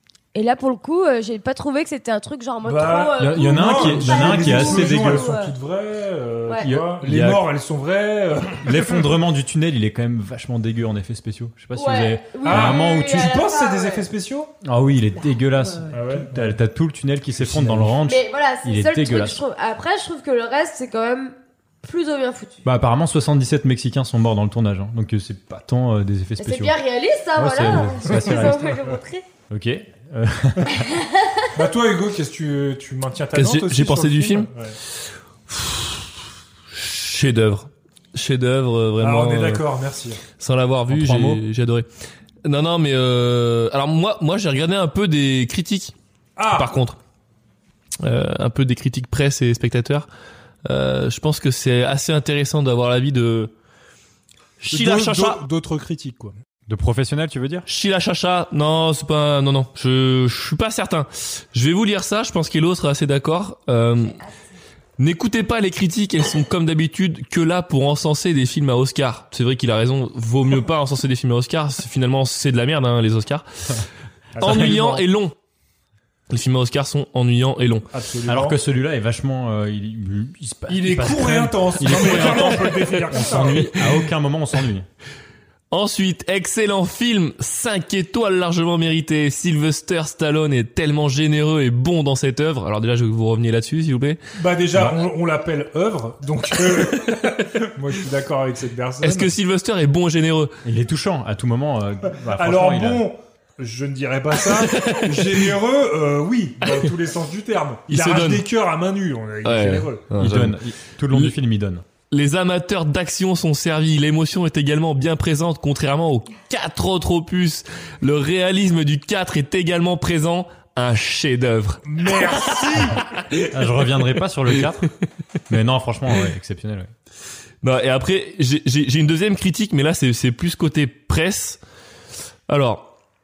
Et là, pour le coup, euh, j'ai pas trouvé que c'était un truc genre en mode Bah, trop. euh, Il y- y en a un Non, qui est- il y en a un les qui est assez explosions, dégueu. Elles sont toutes vraies. euh, Ouais. tu vois. Il y Les a- morts, elles sont vraies. euh. L'effondrement du tunnel, il est quand même vachement dégueu en effets spéciaux. Je sais pas si vous avez. oui, Ah, un moment où oui, tu- à Tu la penses que fin, c'est des ouais. effets spéciaux Ah oui, il est dégueulasse. Ah ouais T'as t'as tout le tunnel qui s'effondre dans le ranch. Mais voilà, c'est Il le est seul truc que dégueulasse. je trouve. Après, je trouve que le reste, c'est quand même plutôt bien foutu. Bah apparemment 77 Mexicains sont morts dans le tournage, hein. donc euh, c'est pas tant euh, des effets Bah, C'est spéciaux. bien réaliste, hein, Ouais, voilà. c'est- c'est assez Ils ont réaliste. voulu le montrer. Ok. Euh, Bah toi Hugo, qu'est-ce que tu, tu maintiens ta Qu'est-ce note que j'ai- aussi j'ai sur pensé le du film Ouais. Chef d'œuvre. Chef d'œuvre euh, vraiment. Ah, on est euh, d'accord, merci. sans l'avoir vu, trois mots. j'ai j'ai adoré. Non non mais euh, alors moi moi j'ai regardé un peu des critiques Ah, Par contre, euh, un peu des critiques presse et spectateurs, euh, je pense que c'est assez intéressant d'avoir l'avis de Sheila D'autres- Chacha. d'autres- D'autres critiques, quoi. De professionnel, tu veux dire Sheila Chacha, non, c'est pas, non, non, je, je suis pas certain. Je vais vous lire ça, je pense qu'Elo sera assez d'accord. Euh, N'écoutez pas les critiques, elles sont comme d'habitude que là pour encenser des films à Oscar. C'est vrai qu'il a raison, vaut mieux pas encenser des films à Oscar, c'est- finalement c'est de la merde, hein, les Oscars. Ennuyant et long. Les films à Oscar sont ennuyants et longs. Absolument. Alors que celui-là est vachement. euh, il, il- il se pa- Il est passe court très- et intense. Il est Non, mais court et clairement, intense. on peut le définir comme On ça. s'ennuie. À aucun moment, on s'ennuie. Ensuite, excellent film, 5 étoiles largement méritées. Sylvester Stallone est tellement généreux et bon dans cette œuvre. Alors déjà, je veux que vous reveniez là-dessus, s'il vous plaît. Bah déjà, on, on l'appelle œuvre, donc euh, moi je suis d'accord avec cette personne. Est-ce que Sylvester est bon et généreux Il est touchant. À tout moment. euh, bah, franchement, Alors il a- bon, je ne dirais pas ça. généreux, euh, oui, dans tous les sens du terme. Il Il, se arrache donne. des cœurs à main nue, on est il est Ouais. généreux. Ah, il j'avoue. donne. Il- tout le long du film, il donne. Les amateurs d'action sont servis, l'émotion est également bien présente, contrairement aux quatre autres opus. Le réalisme du 4 est également présent, un chef-d'œuvre. Merci. Ah, je reviendrai pas sur le 4. Mais non, franchement, ouais, exceptionnel. ouais. Non, et après, j'ai- j'ai j'ai une deuxième critique, mais là, c'est c'est plus côté presse. Alors,